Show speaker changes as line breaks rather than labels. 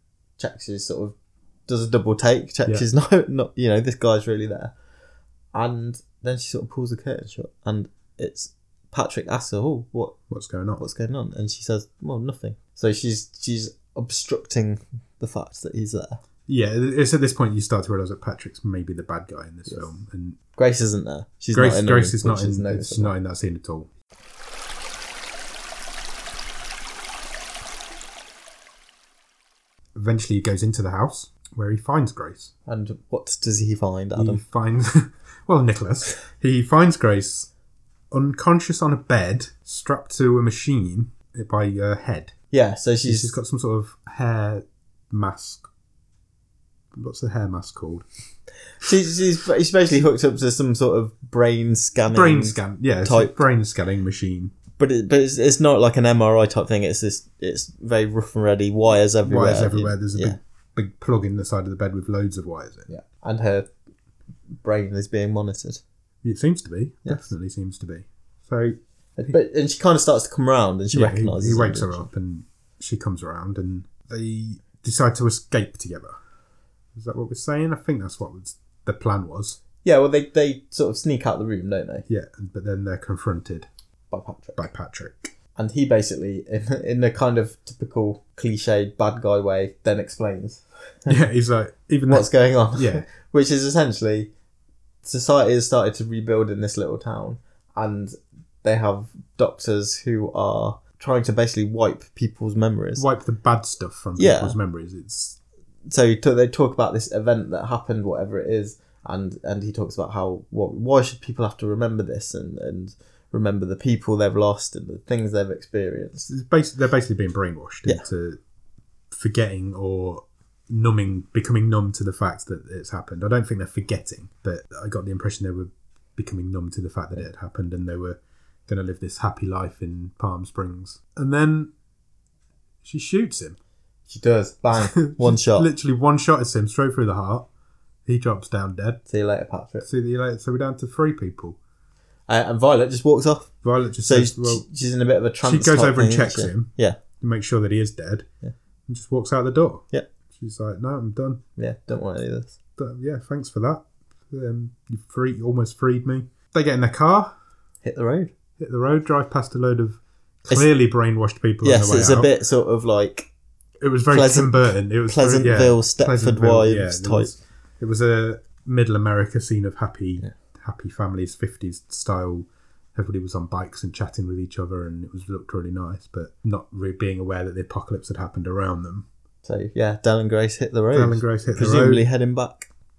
checks his sort of does a double take, checks
Yeah.
she's not not you know this guy's really there, and then she sort of pulls the curtain shut, and it's Patrick asks her, "Oh, what
What's going on?
what's going on?" and she says, "Well, nothing." So she's she's obstructing the fact that he's there.
Yeah, it's at this point you start to realize that Patrick's maybe the bad guy in this film, and
Grace isn't there. She's
Grace
not in the
Grace
room,
is not
which
in.
is
it's
noticeable.
not in that scene at all. Eventually, he goes into the house where he finds Grace.
And what does he find,
He
Adam?
finds, well, Nicholas, he finds Grace unconscious on a bed, strapped to a machine by her head.
Yeah, so
She's,
she's
she's got some sort of hair mask. What's the hair mask called?
she's she's, she's basically hooked up to some sort of brain scanning
Brain scan. Yeah, it's a
type.
brain scanning machine.
but it, but it's, it's not like an MRI type thing. It's this. It's very rough and ready. Wires everywhere.
Wires everywhere. There's a
yeah,
big, big plug in the side of the bed with loads of wires in.
yeah. And her brain is being monitored.
It seems to be.
Yes.
Definitely seems to be. So
But and she kind of starts to come round and she
yeah, he,
recognises.
he
him,
wakes her
doesn't
up and she comes around and they decide to escape together. Is that what we're saying? I think that's what was, the plan was.
she? Yeah. Well, they they sort of sneak out the room, don't they?
Yeah, but then they're confronted
By Patrick.
by Patrick.
And he basically, in, in a kind of typical cliche bad guy way, then explains
yeah, he's like, even though
what's going on.
Yeah.
Which is essentially, society has started to rebuild in this little town, and they have doctors who are trying to basically wipe people's memories.
wipe the bad stuff from
Yeah.
people's memories. It's
so he t- they talk about this event that happened, whatever it is, and and he talks about how what why should people have to remember this and and remember the people they've lost and the things they've experienced.
it's basically they're basically being brainwashed
Yeah.
into forgetting or numbing, becoming numb to the fact that it's happened. I don't think they're forgetting, but I got the impression they were becoming numb to the fact that it had happened and they were going to live this happy life in Palm Springs. And then she shoots him.
She does bang one
She
shot.
Literally one shot at him straight through the heart. He drops down dead.
See you later, Patrick.
See you later. So we're down to three people.
Uh, and Violet just walks off.
Violet just
So
says,
she-
"Well,
she's in a bit of a trance.
goes
type
over and
thing, isn't
checks
she?
him.
Yeah,
make sure that he is dead,"
Yeah.
and just walks out the door.
Yeah.
she's like, "No, I'm done."
yeah. Don't want to do this.
But yeah, thanks for that. Um, you free, you almost freed me. They get in their car,
Hit the road.
hit the road, drive past a load of clearly brainwashed people. on
yes,
their way
it's
out.
a bit sort of like
It was very
Pleasant-
Tim Burton. It was
Pleasantville,
very, yeah,
Stepford
Pleasantville,
Wives
yeah, it
type.
was- It was a middle America scene of happy,
Yeah.
happy families, fifties style. Everybody was on bikes and chatting with each other, and it was looked really nice, but not really being aware that the apocalypse had happened around them.
So yeah, Dell and Grace hit the road.
Alan Grace hit the road.
presumably heading back.